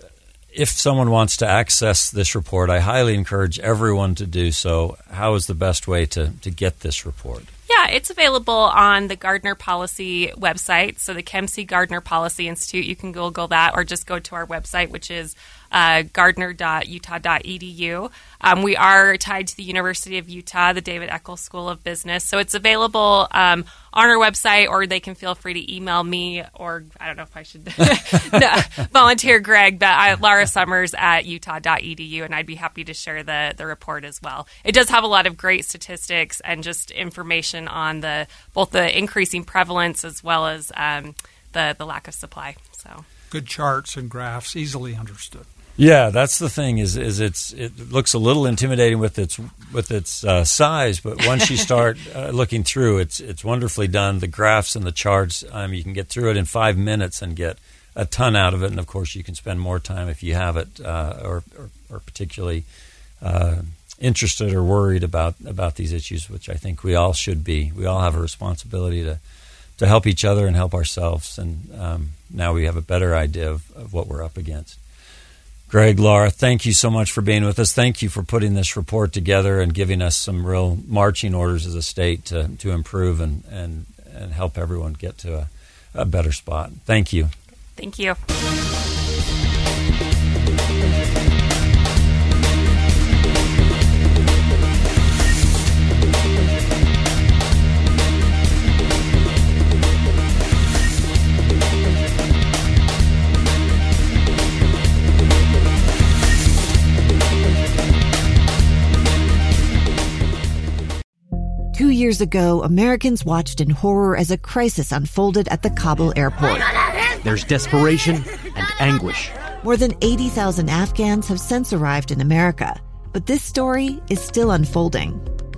if someone wants to access this report, I highly encourage everyone to do so. How is the best way to, to get this report? Yeah, it's available on the Gardner Policy website. So the Kem C. Gardner Policy Institute, you can Google that or just go to our website, which is uh, gardner.utah.edu. Um, we are tied to the University of Utah, the David Eccles School of Business. So it's available um, on our website, or they can feel free to email me, or I don't know if I should no, volunteer Greg, but I, Laura Summers at utah.edu, and I'd be happy to share the, the report as well. It does have a lot of great statistics and just information on the both the increasing prevalence as well as um, the, the lack of supply. So good charts and graphs, easily understood. Yeah, that's the thing. Is is it's it looks a little intimidating with its with its uh, size, but once you start uh, looking through, it's it's wonderfully done. The graphs and the charts, um, you can get through it in five minutes and get a ton out of it. And of course, you can spend more time if you have it, uh, or, or, or particularly uh, interested or worried about about these issues, which I think we all should be. We all have a responsibility to to help each other and help ourselves. And um, now we have a better idea of, of what we're up against. Greg, Laura, thank you so much for being with us. Thank you for putting this report together and giving us some real marching orders as a state to, to improve and, and, and help everyone get to a, a better spot. Thank you. Thank you. Years ago, Americans watched in horror as a crisis unfolded at the Kabul airport. There's desperation and anguish. More than 80,000 Afghans have since arrived in America, but this story is still unfolding.